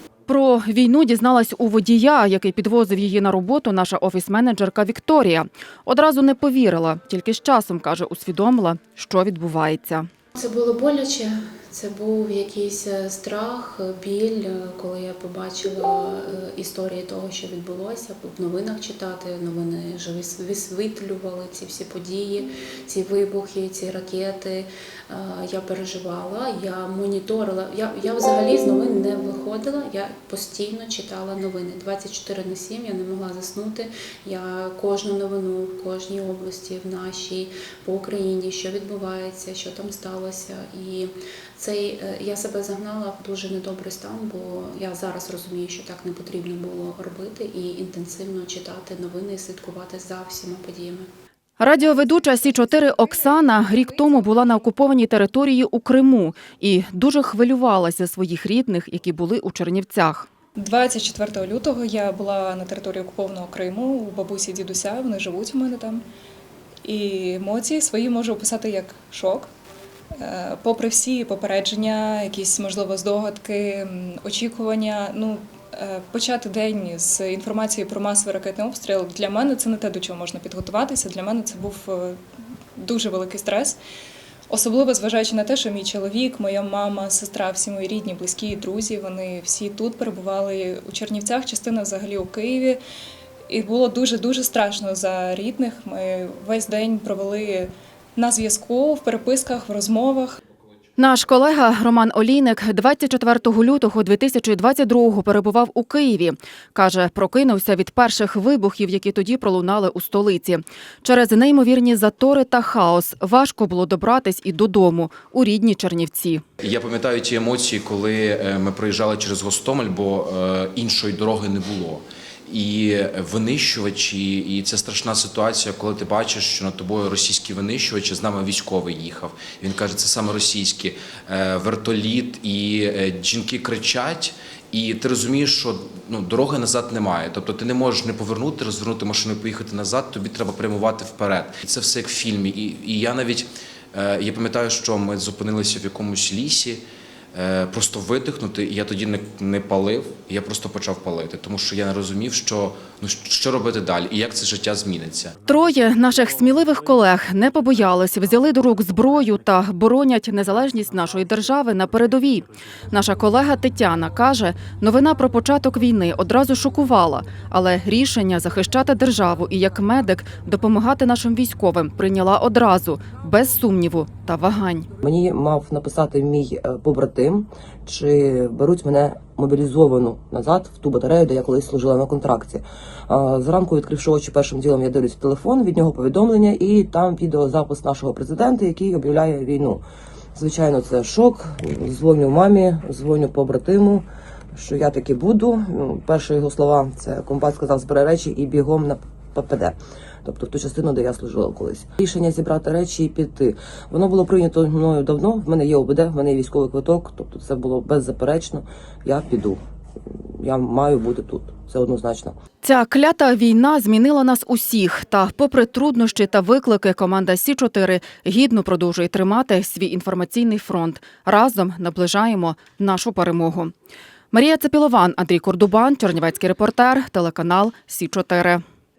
Про війну дізналась у водія, який підвозив її на роботу, наша офіс-менеджерка Вікторія. Одразу не повірила, тільки з часом каже, усвідомила, що відбувається. Це було боляче. Це був якийсь е, страх, е, біль, е, коли я побачила історії того, що відбулося, в новинах читати. Новини вже висвітлювали ці всі події, ці вибухи, ці ракети. Я переживала, я моніторила. Я, я взагалі з новин не виходила. Я постійно читала новини 24 на 7, Я не могла заснути. Я кожну новину в кожній області, в нашій, по Україні, що відбувається, що там сталося. І цей е, я себе загнала в дуже недобрий стан, бо я зараз розумію, що так не потрібно було робити і інтенсивно читати новини і слідкувати за всіма подіями. Радіоведуча Сі 4 Оксана рік тому була на окупованій території у Криму і дуже хвилювалася своїх рідних, які були у Чернівцях. 24 лютого я була на території окупованого Криму у бабусі дідуся. Вони живуть у мене там. І емоції свої можу описати як шок. Е, Попри всі попередження, якісь можливо здогадки, очікування. Ну е, почати день з інформації про масовий ракетний обстріл для мене це не те, до чого можна підготуватися. Для мене це був е, дуже великий стрес. Особливо зважаючи на те, що мій чоловік, моя мама, сестра, всі мої рідні, близькі друзі, вони всі тут перебували у Чернівцях, частина взагалі у Києві. І було дуже дуже страшно за рідних. Ми весь день провели на зв'язку, в переписках, в розмовах. Наш колега Роман Олійник 24 лютого 2022-го перебував у Києві. Каже, прокинувся від перших вибухів, які тоді пролунали у столиці. Через неймовірні затори та хаос важко було добратись і додому у рідні Чернівці. Я пам'ятаю ті емоції, коли е, ми проїжджали через Гостомель, бо е, іншої дороги не було. І винищувачі, і це страшна ситуація, коли ти бачиш, що над тобою російські винищувачі, з нами військовий їхав. Він каже, це саме російські Е, вертоліт, і е, жінки кричать. І ти розумієш, що ну дороги назад немає. Тобто ти не можеш не повернути, розвернути машину і поїхати назад. Тобі треба прямувати вперед. І це все як в фільмі. І, і я навіть е, я пам'ятаю, що ми зупинилися в якомусь лісі. Е, Просто видихнути, і я тоді не, не палив, я просто почав палити, тому що я не розумів, що ну що робити далі, і як це життя зміниться. Троє наших сміливих колег не побоялись, взяли до рук зброю та боронять незалежність нашої держави на передовій. Наша колега Тетяна каже, новина про початок війни одразу шокувала, але рішення захищати державу і як медик допомагати нашим військовим прийняла одразу, без сумніву та вагань. Мені мав написати мій е, побратим, чи беруть мене мобілізовану назад в ту батарею, де я колись служила на контракті. Зранку, відкривши очі першим ділом, я дивлюсь телефон, від нього повідомлення, і там відеозапис нашого президента, який об'являє війну. Звичайно, це шок. Дзвоню мамі, дзвоню побратиму, що я таки буду. Ну, Перші його слова це комбат сказав збери речі і бігом на ППД. Тобто в ту частину, де я служила колись. Рішення зібрати речі і піти. Воно було прийнято мною давно. В мене є ОБД, в мене є військовий квиток. Тобто це було беззаперечно. Я піду. Я маю бути тут. Це однозначно. Ця клята війна змінила нас усіх. Та, попри труднощі та виклики, команда Сі 4 гідно продовжує тримати свій інформаційний фронт. Разом наближаємо нашу перемогу. Марія Цепілован, Андрій Кордубан, Чернівецький репортер, телеканал Сі 4